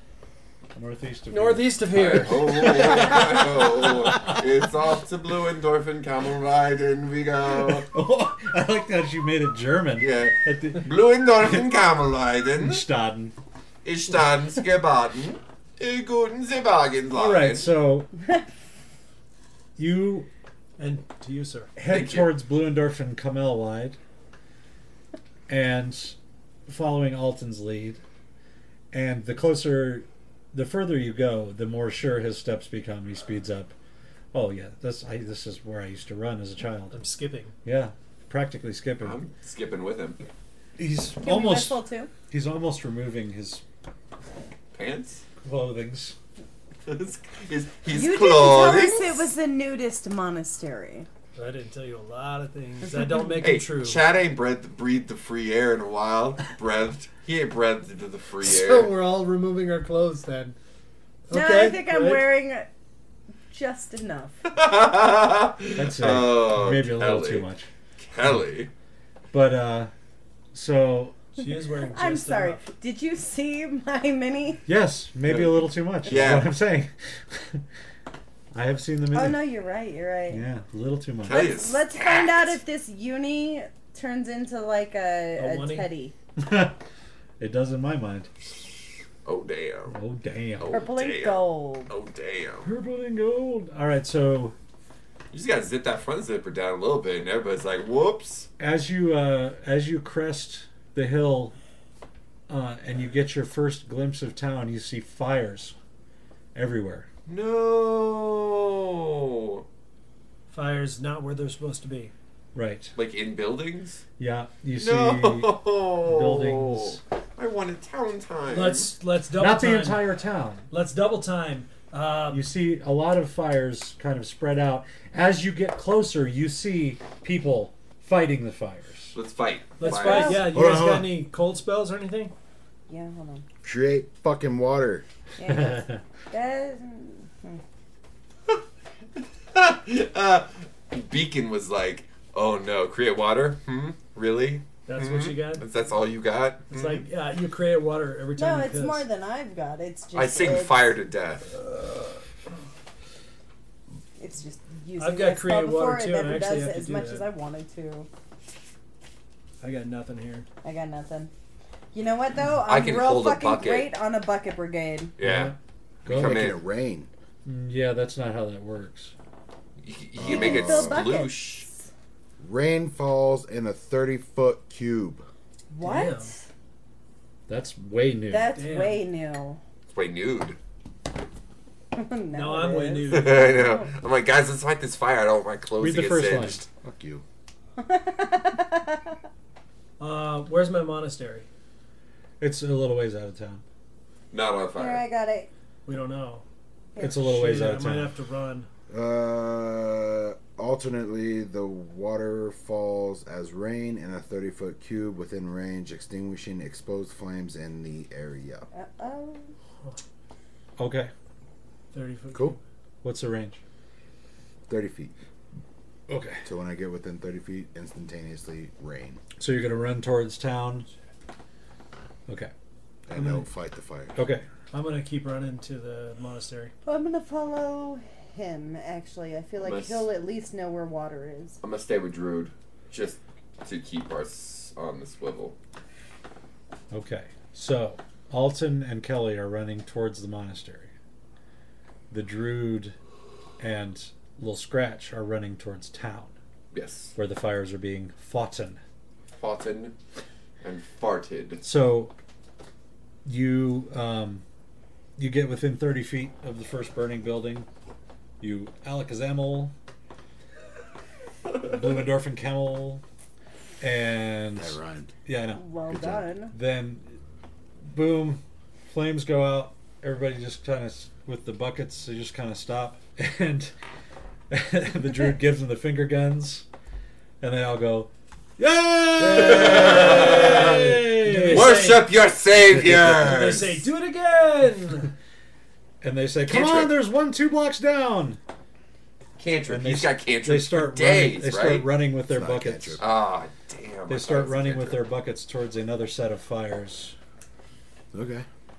Northeast of here. northeast of Oh, here. oh, oh, it's off to Bluendorf and Camelride, and we go. Oh, I like that you made it German. Yeah. At the Bluendorf and Camelride, Staden. ich tanz gebaden, i guten Sebagen All right, so you And to you, sir. head Thank you. towards Bluendorf and Kamelwide, and following Alton's lead. And the closer, the further you go, the more sure his steps become. He speeds up. Oh yeah, this I, this is where I used to run as a child. I'm skipping. Yeah, practically skipping. I'm skipping with him. he's Can almost we whistle too? he's almost removing his Pants? clothing's. His, his, his You didn't tell clothing? us it was the nudist monastery. I didn't tell you a lot of things that don't make Hey, it true. Chad ain't breathed, breathed the free air in a while. Breathed. He ain't breathed into the free so air. we're all removing our clothes then. no, I think I'm right? wearing just enough. That's it. Oh, Maybe a little Kelly. too much. Kelly. But uh, so She is wearing. Just I'm sorry. enough. Did you see my mini? Yes, maybe Yeah. a little too much. Yeah, Yeah. what I'm saying. I have seen them in. Oh it. no, you're right. You're right. Yeah, a little too much. Kelly Let's, is let's find out stacked. if this uni turns into like A a, a, oney? teddy. it does in my mind. Oh, damn. Oh damn. Oh, Purple and damn. gold. Oh, damn. Purple and gold. All right, so You just gotta zip that front zipper down a little bit, and everybody's like, whoops. as you uh, as you crest the hill, uh, and you get your first glimpse of town, you see fires everywhere. No. Fire's not where they're supposed to be. Right. Like in buildings? Yeah, you see No. buildings. I wanted town time. Let's let's double Not time. the entire town. Let's double time. Um, You see a lot of fires kind of spread out. As you get closer, you see people fighting the fires. Let's fight. let's Fires. fight. Yeah, you Hold on, guys hold got on. any cold spells or anything? Yeah, hold on. Create fucking water. Yeah, that's- uh, Beacon was like, "Oh no, create water? Hmm, really? That's what you got. Mm-hmm. That's, that's all you got?" It's Hmm. like uh, you create water every no, time. you it's piss. more than I've got. It's just I sing it's, fire to death. It's just using I've got my spell creative water, before too, It and I never actually does have it to as do much that. as I wanted to. I got nothing here. I got nothing. You know what though? I'm I can real hold a fucking bucket. great on a bucket brigade. Yeah. Go Come making in. it rain. Yeah, that's not how that works. You, you can make it Fill sploosh. buckets. Rain falls in a 30 foot cube. What? Damn. That's way new. That's Damn. way new. It's way nude. no, No, it I'm way is. I new. know. I'm like, guys, let's light this fire. I don't want my clothes Read the to get first singed. line. Fuck you. Uh, where's my monastery? It's a little ways out of town. Not on Here, I fire. got it. We don't know. It's a little ways Shit, out of I might town. have to run. Uh, alternately, the water falls as rain in a 30 foot cube within range, extinguishing exposed flames in the area. Uh oh. Okay. Thirty foot. Cool. What's the range? 30 feet. Okay. So when I get within 30 feet, instantaneously rain. So you're gonna run towards town. Okay. And they'll fight the fire. Okay. I'm gonna keep running to the monastery. I'm gonna follow him. Actually, I feel like Let's- he'll at least know where water is. I'm gonna stay with Drood, just to keep us on the swivel. Okay. So Alton and Kelly are running towards the monastery. The Druid and Little Scratch are running towards town, Yes. where the fires are being fought in. Farted and farted. So you um, you get within thirty feet of the first burning building. You Alakazamel, Blumendorfen Camel, and That rhymed. yeah, I know. Well Good job. done. Then, boom, flames go out. Everybody just kind of with the buckets, they just kind of stop, and the druid gives them the finger guns, and they all go, "Yay!" They Worship your Say, they savior. say, "Do it again." And they say, "Come Cantrip. on, there's one two blocks down." Cantrip. And they- He's got cantrips They start for days, running. They right? start running with their It's not buckets. cantrip. Ah, damn. They start running with their buckets towards another set of fires. Okay.